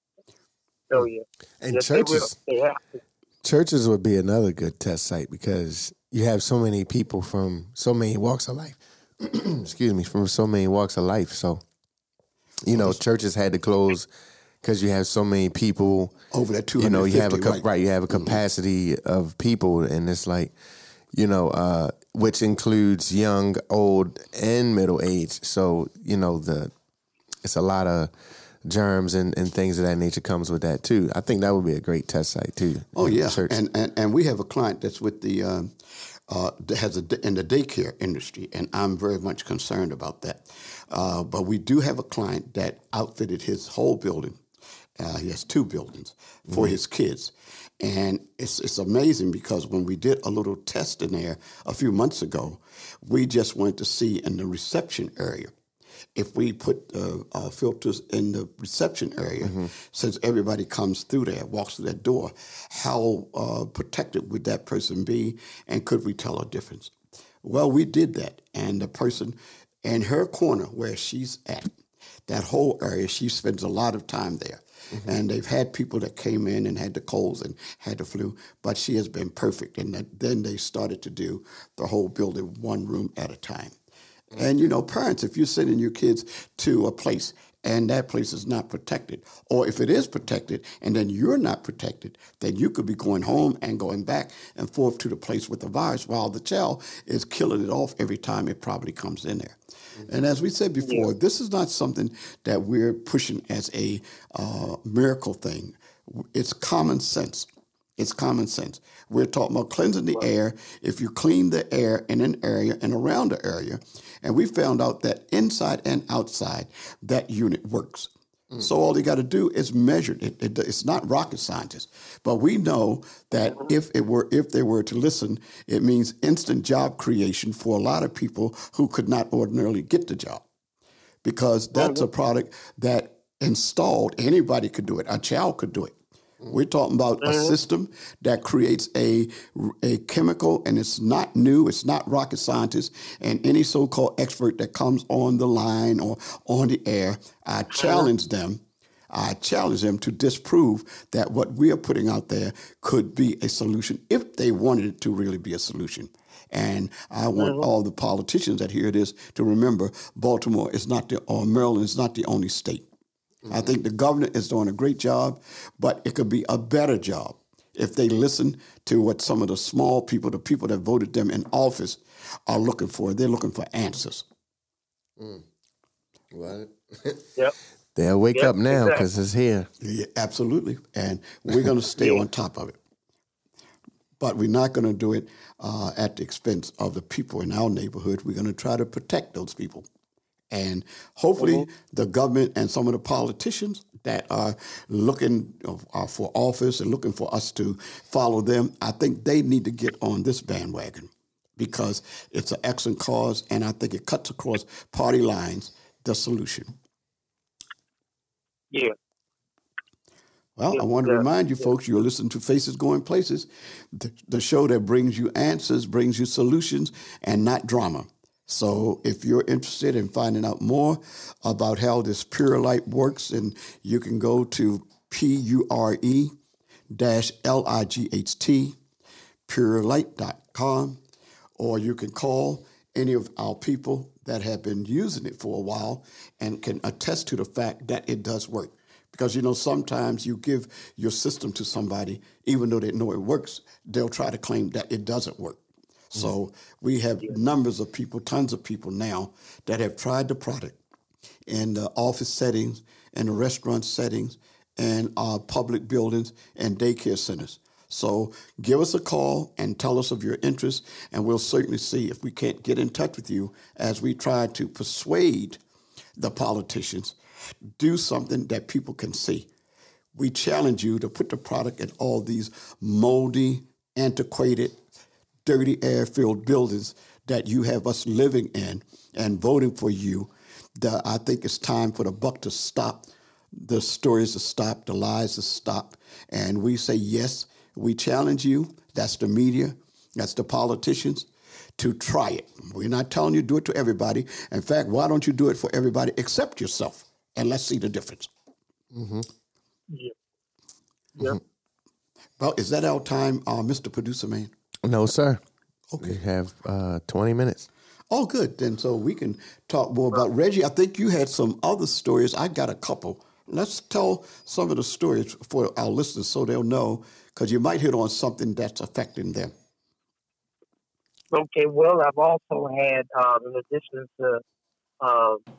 Oh yeah. and Yes, churches They have churches would be another good test site because you have so many people from so many walks of life. Excuse me, from so many walks of life. So, you know, churches had to close because you have so many people. Over that two. You know, you have a right. right. You have a capacity of people, and it's like, you know, uh, which includes young, old, and middle age. So, you know, the it's a lot of germs and, and things of that nature comes with that too. I think that would be a great test site too. Oh yeah, and, and and we have a client that's with the um, uh, that has a in the daycare industry, and I'm very much concerned about that. Uh, but we do have a client that outfitted his whole building. Uh, he has two buildings for his kids, and it's it's amazing because when we did a little test in there a few months ago, we just went to see in the reception area if we put uh, uh, filters in the reception area, since everybody comes through there, walks through that door, how uh, protected would that person be, and could we tell a difference? Well, we did that, and the person in her corner where she's at, that whole area, she spends a lot of time there. Mm-hmm. And they've had people that came in and had the colds and had the flu, but she has been perfect. And that, then they started to do the whole building one room at a time. Mm-hmm. And you know, parents, if you're sending your kids to a place and that place is not protected. Or if it is protected and then you're not protected, then you could be going home and going back and forth to the place with the virus while the child is killing it off every time it probably comes in there. And as we said before, yeah. this is not something that we're pushing as a uh, miracle thing. It's common sense. It's common sense. We're talking about cleansing the air. If you clean the air in an area and around the area, and we found out that inside and outside, that unit works. Mm. So all you got to do is measure it. it. It's not rocket scientists, but we know that if it were, if they were to listen, it means instant job creation for a lot of people who could not ordinarily get the job, because that's mm-hmm. a product that installed anybody could do it. A child could do it. We're talking about a mm-hmm. system that creates a, a chemical, and it's not new, it's not rocket scientists, and any so called expert that comes on the line or on the air, I mm-hmm. challenge them. I challenge them to disprove that what we are putting out there could be a solution if they wanted it to really be a solution. And I want mm-hmm. all the politicians that hear this to remember Baltimore is not the, or Maryland is not the only state. Mm-hmm. I think the governor is doing a great job, but it could be a better job if they listen to what some of the small people, the people that voted them in office, are looking for. They're looking for answers. Mm. What? yep. They'll wake yep, up now because exactly. it's here. Yeah, absolutely. And we're going to stay yeah. on top of it. But we're not going to do it uh, at the expense of the people in our neighborhood. We're going to try to protect those people. And hopefully, mm-hmm. the government and some of the politicians that are looking uh, for office and looking for us to follow them, I think they need to get on this bandwagon because it's an excellent cause, and I think it cuts across party lines the solution. Yeah. Well, I want to remind you, folks, you're listening to Faces Going Places, the, the show that brings you answers, brings you solutions, and not drama. So if you're interested in finding out more about how this Pure Light works, and you can go to P-U-R-E dash L-I-G-H-T, purelight.com, or you can call any of our people that have been using it for a while and can attest to the fact that it does work. Because you know, sometimes you give your system to somebody, even though they know it works, they'll try to claim that it doesn't work. So we have numbers of people, tons of people now that have tried the product in the office settings, in the restaurant settings, and uh, public buildings and daycare centers. So give us a call and tell us of your interest, and we'll certainly see if we can't get in touch with you as we try to persuade the politicians do something that people can see. We challenge you to put the product in all these moldy, antiquated, dirty air filled buildings that you have us living in and voting for you, the, I think it's time for the buck to stop, the stories to stop, the lies to stop. And we say, yes, we challenge you. That's the media, that's the politicians, to try it. We're not telling you do it to everybody. In fact, why don't you do it for everybody except yourself? And let's see the difference. Mm-hmm. Yeah. Yeah. Mm-hmm. Well, is that our time, uh, Mr. Producer Man? No, sir. Okay. We have uh, 20 minutes. Oh, good. Then so we can talk more about Reggie. I think you had some other stories. I got a couple. Let's tell some of the stories for our listeners so they'll know, because you might hit on something that's affecting them. Okay. Well, I've also had, um, in addition to uh,